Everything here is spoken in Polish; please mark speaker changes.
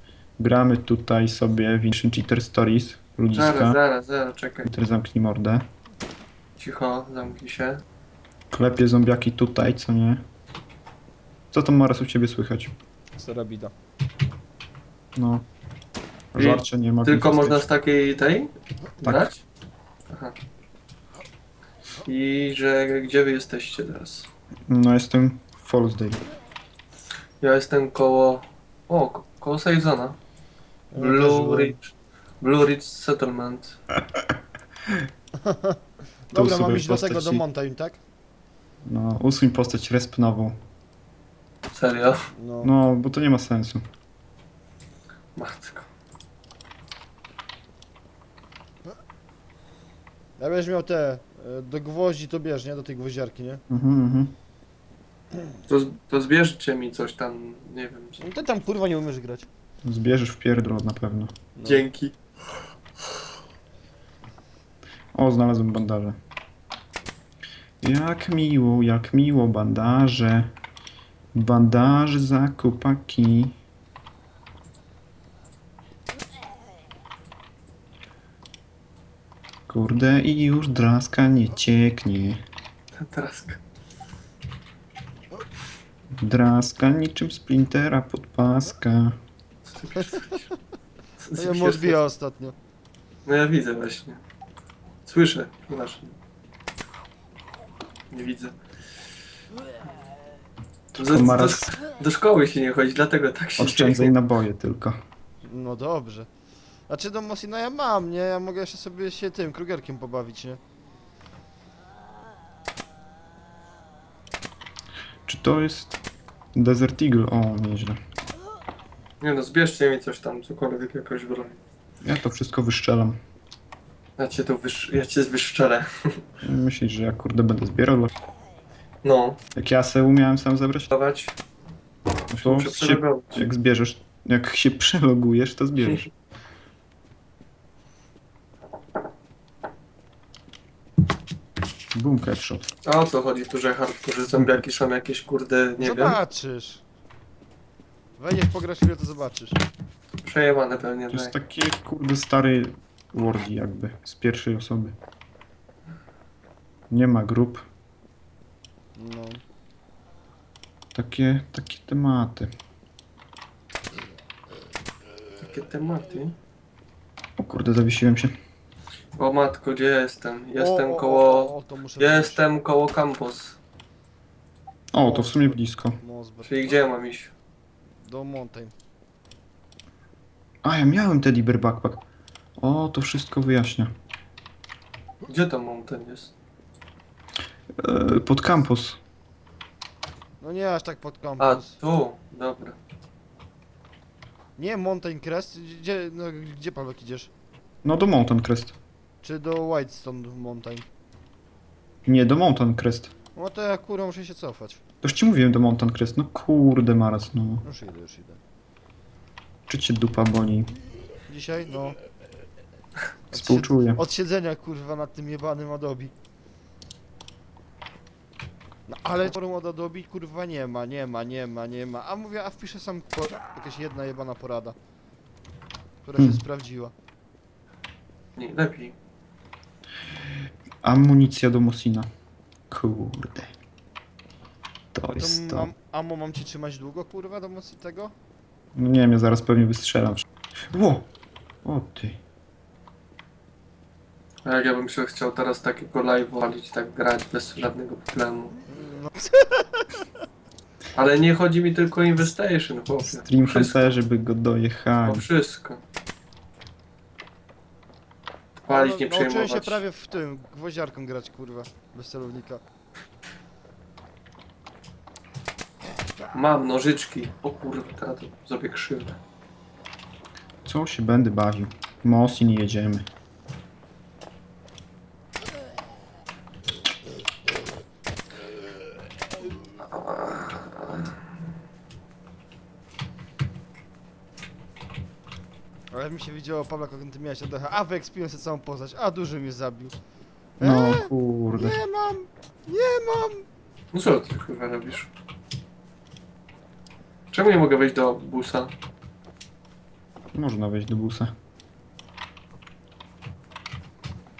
Speaker 1: Gramy tutaj sobie w Ancient Cheater Stories.
Speaker 2: Zaraz,
Speaker 1: Ludziska.
Speaker 2: zaraz, zaraz, czekaj.
Speaker 1: Peter zamknij mordę.
Speaker 2: Cicho, zamknij się.
Speaker 1: Klepie zombiaki tutaj, co nie? Co tam Maras u ciebie słychać?
Speaker 3: Serabida.
Speaker 1: No.
Speaker 2: I
Speaker 1: Żarcia nie ma.
Speaker 2: Tylko można z takiej tej
Speaker 1: Tak.
Speaker 2: grać? Aha. I że gdzie wy jesteście teraz?
Speaker 1: No jestem w Fallsdale.
Speaker 2: Ja jestem koło... O, ko- koło Sejzona. Blue. Ridge. Blue Ridge Settlement.
Speaker 3: Dobra,
Speaker 1: sobie
Speaker 3: mam iść do tego, do
Speaker 1: postaci-
Speaker 3: Mountain, tak?
Speaker 1: No, usuń postać respnową.
Speaker 2: Serio?
Speaker 3: No.
Speaker 1: No, bo to nie ma sensu.
Speaker 2: Matko.
Speaker 3: Ja będziesz miał te, e, do gwoździ to bierz, nie? Do tej gwoździarki, nie?
Speaker 1: Mhm, mhm.
Speaker 2: To, to zbierzcie mi coś tam, nie wiem. Co.
Speaker 3: No ty tam kurwa nie umiesz grać.
Speaker 1: Zbierzesz w pierdol na pewno.
Speaker 3: No.
Speaker 2: Dzięki.
Speaker 1: O, znalazłem bandaże. Jak miło, jak miło, bandaże. Bandaże za kupaki. Kurde, i już draska nie cieknie.
Speaker 2: Teraz.
Speaker 1: Draska niczym splintera pod paska.
Speaker 2: Co ty piszesz? Co ty
Speaker 3: Ja mu odbija ostatnio.
Speaker 2: No ja widzę właśnie. Słyszę, przepraszam. Nie widzę. Do, do,
Speaker 1: Maras
Speaker 2: do szkoły się nie chodzi, dlatego tak się
Speaker 1: oszczędzaj
Speaker 2: dzieje.
Speaker 1: naboje tylko.
Speaker 3: No dobrze. Znaczy do Mosina ja mam, nie? Ja mogę jeszcze sobie się tym Krugerkiem pobawić, nie?
Speaker 1: Czy to jest Desert Eagle? O, nieźle.
Speaker 2: Nie no, zbierzcie mi coś tam, cokolwiek, jakąś broń.
Speaker 1: Ja to wszystko wyszczelam.
Speaker 2: Ja cię tu wysz... ja cię wyszczelę.
Speaker 1: Myślisz, że ja kurde będę zbierał?
Speaker 2: No,
Speaker 1: Jak ja se umiałem sam zebrać?
Speaker 2: dawać.
Speaker 1: To
Speaker 2: Muszę
Speaker 1: się,
Speaker 2: przerobić.
Speaker 1: jak zbierzesz, jak się przelogujesz, to zbierzesz. Boom headshot.
Speaker 2: A o co chodzi tu, że hardcore zombiaki są jakieś kurde, nie wiem,
Speaker 3: zobaczysz. Wejdziesz pograsz chwilę, to zobaczysz.
Speaker 2: przejebane pewnie.
Speaker 1: To jest
Speaker 2: tak.
Speaker 1: taki kurde stary Wardi jakby, z pierwszej osoby. Nie ma grup.
Speaker 3: No.
Speaker 1: Takie, takie tematy.
Speaker 2: Takie tematy.
Speaker 1: O kurde, zawiesiłem się.
Speaker 2: O matko, gdzie jestem?
Speaker 3: O,
Speaker 2: Jestem
Speaker 3: o,
Speaker 2: koło...
Speaker 3: O, o, to muszę wejść.
Speaker 2: Jestem koło campus.
Speaker 1: O, to w sumie blisko.
Speaker 2: Czyli gdzie mam iść?
Speaker 3: Do Mountain.
Speaker 1: A, ja miałem Teddy Bear Backpack. O, to wszystko wyjaśnia.
Speaker 2: Gdzie tam mountain jest?
Speaker 1: E, pod campus.
Speaker 3: No nie aż tak pod
Speaker 2: A,
Speaker 3: campus.
Speaker 2: tu, dobra.
Speaker 3: Nie Mountain Crest. Gdzie, no, gdzie Paweł idziesz?
Speaker 1: No do Mountain Crest.
Speaker 3: Czy do Whitestone Mountain?
Speaker 1: Nie, do Mountain Crest.
Speaker 3: No to ja kurwa muszę się cofać.
Speaker 1: Już ci mówiłem do Mountain Crest. No kurde maraz, no.
Speaker 3: Już idę, już idę.
Speaker 1: Czy cię dupa boli?
Speaker 3: Dzisiaj? No. Od
Speaker 1: Współczuję.
Speaker 3: Od siedzenia kurwa nad tym jebanym Adobe. No ale forum od Adobe kurwa nie ma, nie ma, nie ma, nie ma. A mówię, a wpiszę sam po... jakaś jedna jebana porada. Która
Speaker 1: Hmm.
Speaker 3: się sprawdziła.
Speaker 2: Nie, lepiej.
Speaker 1: Amunicja do Mosina. Kurde. To
Speaker 3: To
Speaker 1: jest to.
Speaker 3: mam, amo mam ci trzymać długo kurwa do mocy tego?
Speaker 1: No nie wiem, ja zaraz pewnie wystrzelam. Ło! O ty.
Speaker 2: A jak ja bym się chciał teraz takiego live walić, tak grać bez żadnego problemu.
Speaker 3: No,
Speaker 2: Ale nie chodzi mi tylko o Investation, chłopie.
Speaker 1: Stream
Speaker 2: O wszystko.
Speaker 1: Hunterzy by go
Speaker 2: O
Speaker 1: dojechali.
Speaker 2: wszystko. Palić nie
Speaker 3: no, nauczyłem
Speaker 2: przejmować.
Speaker 3: się prawie w tym, gwoździarką grać kurwa. Bez celownika.
Speaker 2: Mam nożyczki. O kurwa, teraz to zrobię krzywdę.
Speaker 1: Co się będę bawił? Mosin jedziemy.
Speaker 3: Ale mi się widziało Pawła, jak ty miałeś oddecha. A wyekspiłem sobie całą postać, a duży mnie zabił.
Speaker 1: No
Speaker 3: Eee,
Speaker 1: kurde.
Speaker 3: Nie mam! Nie mam!
Speaker 2: No co ty kurwa robisz? Czemu nie mogę wejść do busa?
Speaker 1: Można wejść do busa.